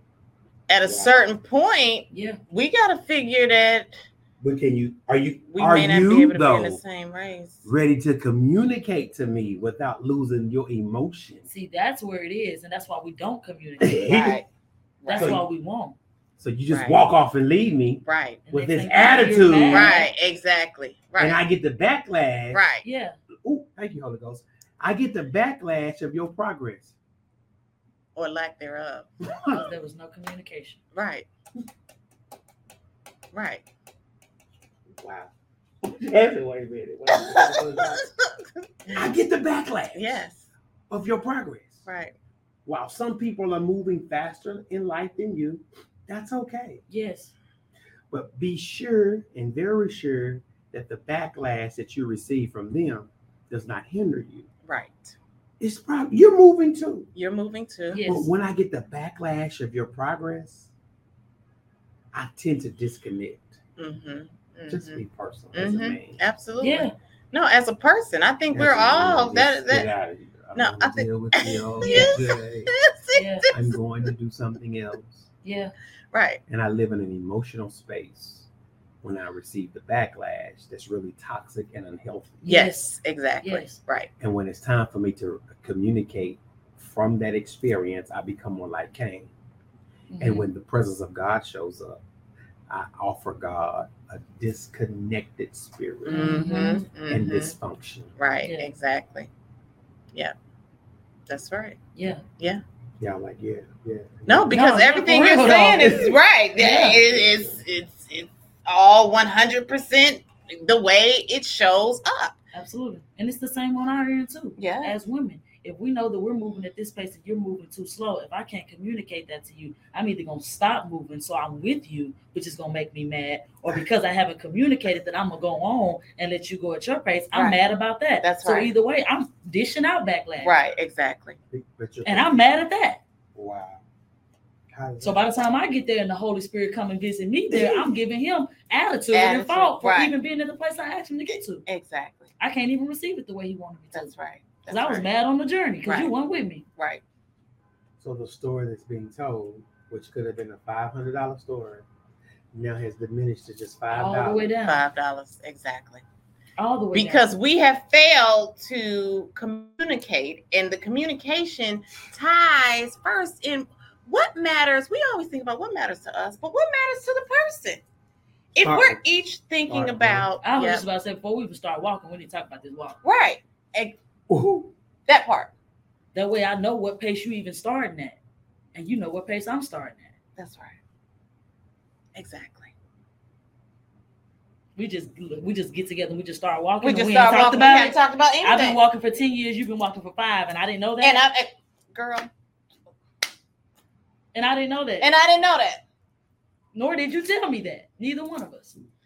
At a Yeah. certain point, Yeah. we got to figure that But can you? Are you? we are may not you be able to though be in the same race. ready to communicate to me without losing your emotions? See, that's where it is, and that's why we don't communicate. so Right. That's So right. why we won't. you just Right. walk off and leave me, Right. And With they this think you're attitude. mad. Right. Exactly. and Right. I get the backlash. Right. Yeah. Ooh, thank you, Holy Ghost. I get the backlash of your progress. Or lack thereof. 'cause There was no communication. Right. Right. Wow. Every- wait a minute, wait a minute. I get the backlash yes. of your progress. Right. While some people are moving faster in life than you, that's okay. Yes. But be sure and very sure that the backlash that you receive from them does not hinder you. Right. It's probably you're moving too. You're moving to. Yes. But when I get the backlash of your progress, I tend to disconnect. Mm-hmm. Just hmm be personal as a Mhm. man. Absolutely. Yeah. No, as a person, I think we're all that. that no, no, I I think- deal with you Yes. today. Yeah. I'm going to do something else. Yeah. right. And I live in an emotional space when I receive the backlash that's really toxic and unhealthy. Yes. Exactly. Yes. Right. And when it's time for me to communicate from that experience, I become more like Cain. And Mm-hmm. Mhm. when the presence of God shows up, I offer God a disconnected spirit Mm-hmm. Mhm. and dysfunction. Right. Yeah. Exactly. Yeah. That's right. Yeah. Yeah, I'm like, yeah, yeah. No, because No, everything for you're real saying though. is right. Yeah. It- it's, it's it's all 100 percent the way it shows up. Absolutely. And it's the same on our end too. Yeah. As women, if we know that we're moving at this pace and you're moving too slow, if I can't communicate that to you, I'm either gonna stop moving so I'm with you, which is gonna make me mad, or because I haven't communicated that I'm gonna go on and let you go at your pace, I'm Right. mad about that. That's so right. either way, I'm dishing out backlash. Right. Exactly. But you're- And I'm mad at that. wow. How does So that- by the time I get there and the Holy Spirit come and visit me there, I'm giving him Attitude, attitude, and fault for right. even being at the place I asked him to get to. Exactly. I can't even receive it the way he wanted me to. That's right. Because That's I was right. mad on the journey because Right. you weren't with me. Right. so the story that's being told, which could have been a five hundred dollar story, now has diminished to just five all the way dollars. down. Five dollars. Exactly. All the way down. because we have failed to communicate and the communication ties first in what matters we always think about what matters to us but what matters to the person if All we're right. each thinking All right, about I was yeah, just about to say before we even start walking, we need to talk about this walk. right Ooh, that part. That way, I know what pace you even starting at, and you know what pace I'm starting at. That's right. Exactly. We just we just get together, and we just start walking. We and just ain't start talked walking. We about haven't it. talked about I've been anything. walking for ten years. You've been walking for five, and I didn't know that. And I, and- girl, And I didn't know that. and I didn't know that. Nor did you tell me that. Neither one of us.